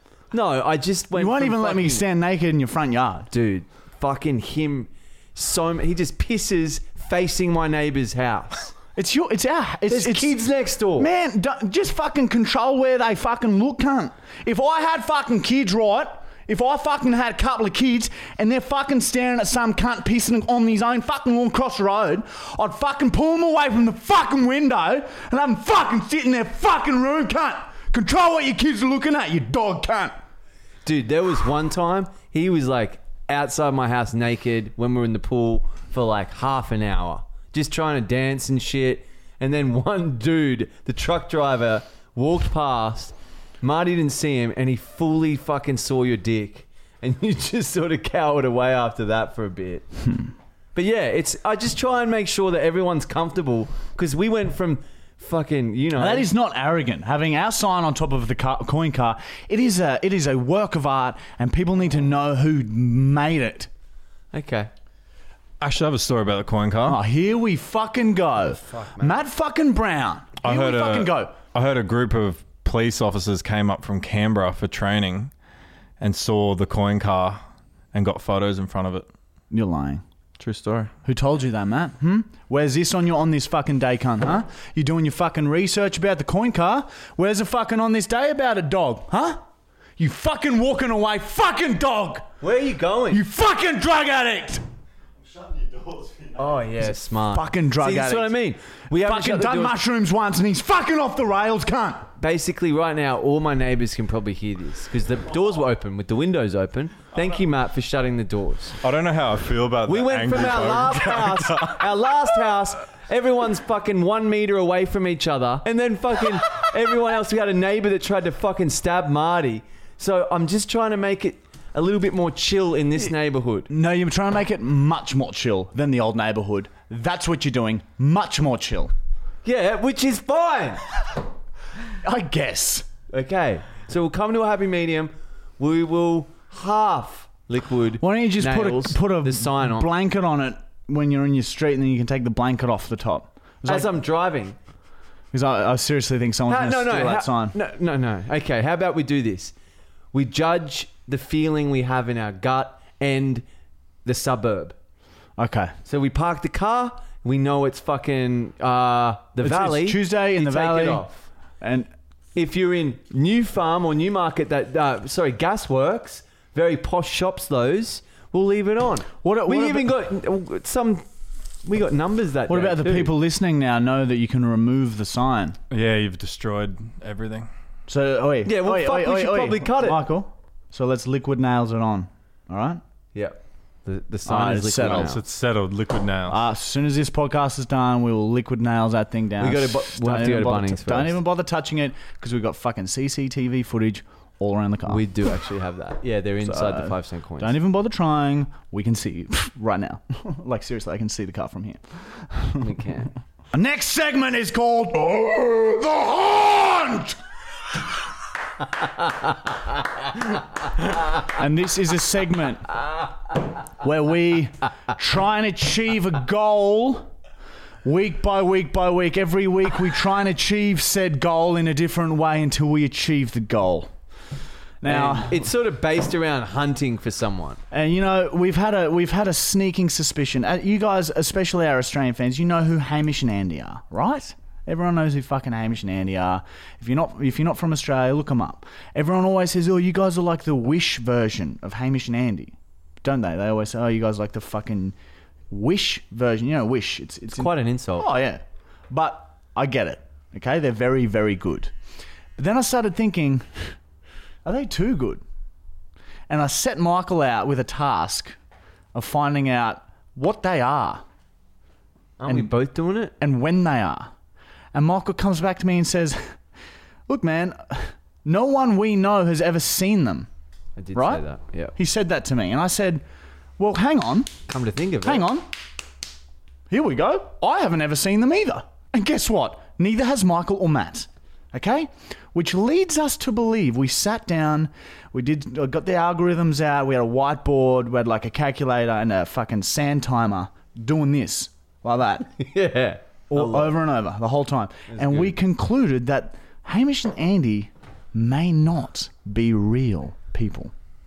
No, I just went. You won't from even let me fucking- stand naked in your front yard. dude. Fucking him. So m- he just pisses facing my neighbor's house. It's your, it's our, it's, There's it's kids next door. Man, don't, just fucking control where they fucking look, cunt. If I had fucking kids, right? If I fucking had a couple of kids and they're fucking staring at some cunt pissing on his own fucking lawn across the road, I'd fucking pull them away from the fucking window and have them fucking sit in their fucking room, cunt. Control what your kids are looking at, you dog cunt. Dude, there was one time he was like outside my house naked when we were in the pool for like half an hour, just trying to dance and shit. And then one dude, the truck driver, walked past. Marty didn't see him, and he fully fucking saw your dick, and you just sort of cowered away after that for a bit. But yeah, it's I just try and make sure that everyone's comfortable because we went from fucking you know That is not arrogant. Having our sign on top of the car, coin car, it is a it is a work of art, and people need to know who made it. okay. I should have a story about the coin Oh, car. here we fucking go. Matt fucking Brown. Here I heard uh, we a, fucking go. I heard a group of police officers came up from Canberra for training and saw the coin car and got photos in front of it. You're lying. True story. Who told you that, Matt? Hmm? Where's this on your on this fucking day, cunt, huh? You doing your fucking research about the coin car? Where's the fucking on this day about a dog, huh? You fucking walking away, fucking dog! Where are you going? You fucking drug addict! Oh yeah, smart. Fucking drug See, That's what I addict. mean. We haven't fucking shut the done doors- mushrooms once and he's fucking off the rails, cunt! Basically, right now, all my neighbors can probably hear this because the doors were open with the windows open. Thank you, Matt, for shutting the doors. I don't know how I feel about We that went angry from our bloke. last house, our last house. Everyone's fucking one meter away from each other, and then fucking everyone else. We had a neighbor that tried to fucking stab Marty. So I'm just trying to make it a little bit more chill in this neighborhood. No, you're trying to make it much more chill than the old neighborhood. That's what you're doing. Much more chill. Yeah, which is fine. I guess. Okay, so we'll come to a happy medium. We will half liquid. Why don't you just nails put a put a the sign on blanket on it when you're in your street, and then you can take the blanket off the top. as I'm driving? Because I, I seriously think someone's Ha- going to no, no, steal that ha- sign. no, no, no. Okay, how about we do this? We judge the feeling we have in our gut and the suburb. Okay, So we park the car. We know it's fucking uh, the It's- it's valley. Tuesday in You the take it valley. off. and If you're in New Farm or New Market, that uh, sorry, Gasworks, very posh shops. Those we'll leave it on. What- we what even got some. We got numbers that. what day, about the too. people listening now? Know that you can remove the sign. Yeah, you've destroyed everything. So, oi, Yeah, well, oi, fuck, oi, we oi, should oi, probably cut it. Michael. So let's liquid nails it on. All right. Yeah, the, the sign Alright, is Ah, it's liquid settled. now. So it's settled. Liquid nails. Uh, as soon as this podcast is done, we will liquid nails that thing down. We gotta bu- Don't we'll have to go even to bother Bunnings Don't first. even bother touching it because we've got fucking CCTV footage all around the car. We do actually have that. Yeah, they're inside the five cent coins. uh, Don't even bother trying. We can see you right now. like seriously, I can see the car from here. we can. Our next segment is called Oh, The Haunt. and this is a segment where we try and achieve a goal week by week by week. Every week we try and achieve said goal in a different way until we achieve the goal. Now, And it's sort of based around hunting for someone. And you know we've had a we've had a sneaking suspicion. Uh, you guys, especially our Australian fans, you know who Hamish and Andy are, right? Everyone knows who fucking Hamish and Andy are. If you're not if you're not from Australia, look them up. Everyone always says, "Oh, you guys are like the Wish version of Hamish and Andy," don't they? They always say, "Oh, you guys are like the fucking Wish version." You know, Wish. It's it's, Quite an insult. Oh yeah, but I get it. Okay, they're very very good. But then I started thinking, are they too good? And I set Michael out with a task of finding out what they are Aren't we both doing it? and when they are. And Michael comes back to me and says, Look, man, no one we know has ever seen them. I did Right? say that. Yeah. He said that to me. And I said, Well, hang on, Come to think of it. hang on. Here we go. I haven't ever seen them either. And guess what? Neither has Michael or Matt. Okay? Which leads us to believe we sat down, we did uh, got the algorithms out, we had a whiteboard, we had like a calculator and a fucking sand timer doing this like that. Yeah. all, over and over the whole time. and we concluded that Hamish and Andy may not be real people.